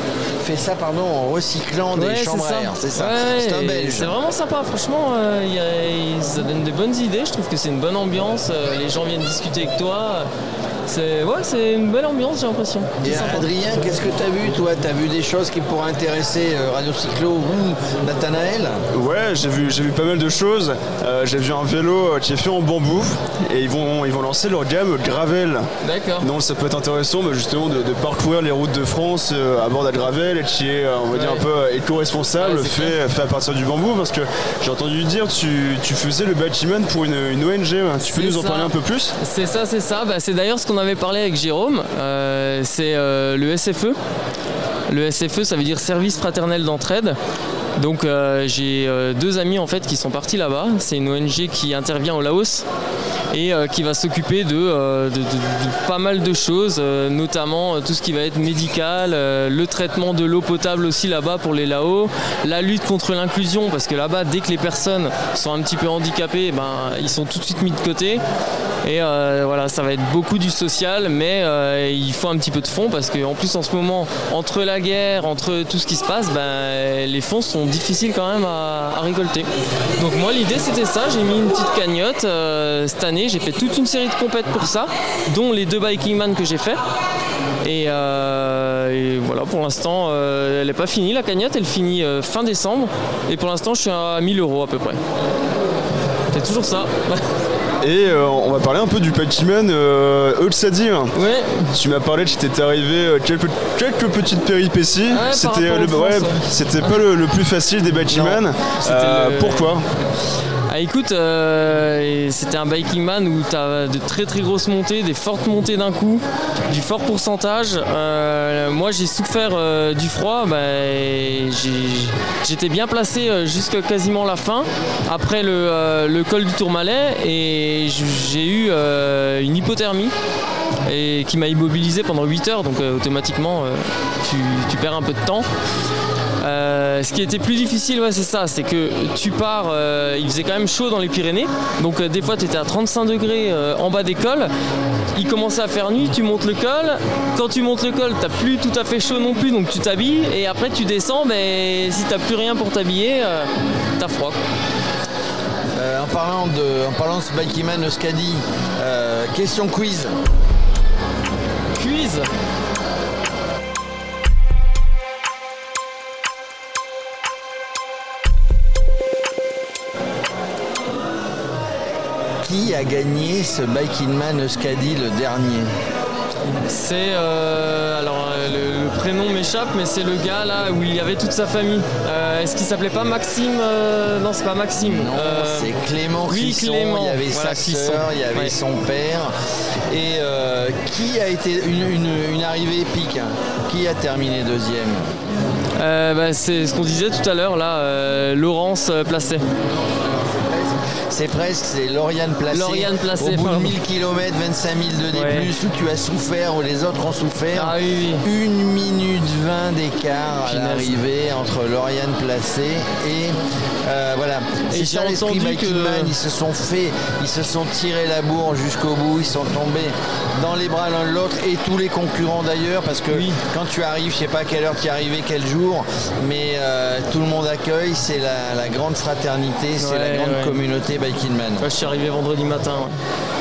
ça pardon, en recyclant des chambres à air. C'est ça. c'est un belge. C'est vraiment sympa. Franchement, euh, ça donne de bonnes idées. Je trouve que c'est une bonne ambiance. Euh, les gens viennent discuter avec toi. C'est ouais, c'est une belle ambiance, j'ai l'impression. Et Adrien, qu'est-ce que tu as vu toi? Tu as vu des choses qui pourraient intéresser euh, Radio Cyclo ou Nathanaël? Ouais, j'ai vu, j'ai vu pas mal de choses. Euh, j'ai vu un vélo euh, qui est fait en bambou et ils vont, ils vont lancer leur gamme gravel. D'accord. Donc ça peut être intéressant bah, justement de, parcourir les routes de France à bord de gravel et qui est, on va dire, un peu éco-responsable, fait, fait à partir du bambou parce que j'ai entendu dire tu, tu faisais le bâtiment pour une, ONG. Tu peux nous en parler un peu plus? C'est ça, c'est ça. Bah, c'est d'ailleurs ce qu'on avait parlé avec Jérôme, euh, c'est euh, le SFE. Le SFE, ça veut dire Service fraternel d'entraide. Donc euh, j'ai deux amis en fait qui sont partis là-bas. C'est une ONG qui intervient au Laos et qui va s'occuper de, pas mal de choses, notamment tout ce qui va être médical, le traitement de l'eau potable aussi là-bas pour les Laos, la lutte contre l'inclusion parce que là-bas dès que les personnes sont un petit peu handicapées, eh ben, ils sont tout de suite mis de côté. Et euh, voilà, ça va être beaucoup du social, mais euh, il faut un petit peu de fonds parce qu'en plus en ce moment, entre la guerre, entre tout ce qui se passe, ben, les fonds sont difficiles quand même à, récolter. Donc moi l'idée c'était ça, j'ai mis une petite cagnotte euh, cette année, j'ai fait toute une série de compètes pour ça, dont les deux Biking Man que j'ai fait. Et, voilà, pour l'instant, elle n'est pas finie la cagnotte, elle finit fin décembre. Et pour l'instant, je suis à 1000 euros à peu près. C'est toujours ça. Et euh, on va parler un peu du Pac-Man euh, Ouais. Tu m'as parlé que t'étais arrivé euh, quelques, quelques petites péripéties. c'était le, c'était pas le, plus facile des. Euh, pourquoi? Ah, écoute, euh, c'était un biking man où tu as de très très grosses montées, des fortes montées d'un coup, du fort pourcentage. Euh, moi j'ai souffert euh, du froid, bah, j'étais bien placé jusqu'à quasiment la fin, après le, col du Tourmalet, et j'ai eu une hypothermie et qui m'a immobilisé pendant 8 heures, donc automatiquement tu, perds un peu de temps. Euh, ce qui était plus difficile, c'est ça, c'est que tu pars, euh, il faisait quand même chaud dans les Pyrénées, donc euh, des fois tu étais à 35 degrés en bas des cols, il commençait à faire nuit, tu montes le col, quand tu montes le col, t'as plus tout à fait chaud non plus, donc tu t'habilles, et après tu descends, mais si t'as plus rien pour t'habiller, t'as froid. en, parlant de, en parlant de ce Bikiman Euskadi, question quiz. Quiz? Qui a gagné ce Bike in Man Euskadi le dernier C'est euh, alors euh, le, prénom m'échappe, mais c'est le gars là où il y avait toute sa famille. Euh, est-ce qu'il s'appelait pas Maxime Non, c'est pas Maxime. Non, c'est Clément oui, Clément. Il y avait sa sœur, il y avait son père. Et qui a été une, arrivée épique hein Qui a terminé deuxième bah, C'est ce qu'on disait tout à l'heure là, Laurence Placet. C'est presque, c'est Lauriane Placé. Lauriane Placé. Au bout de 1000 km, 25 000 de D+, où tu as souffert, où les autres ont souffert. Ah, oui, Une minute 20 d'écart à l'arrivée entre Lauriane Placé et euh, voilà. C'est ça l'esprit que... Ils se sont fait, ils se sont tirés la bourre jusqu'au bout, ils sont tombés dans les bras l'un de l'autre et tous les concurrents d'ailleurs parce que quand tu arrives, je sais pas quelle heure tu es arrivé, quel jour, mais euh, tout le monde accueille, c'est la, grande fraternité, c'est la grande communauté Biking Man. je suis arrivé vendredi matin.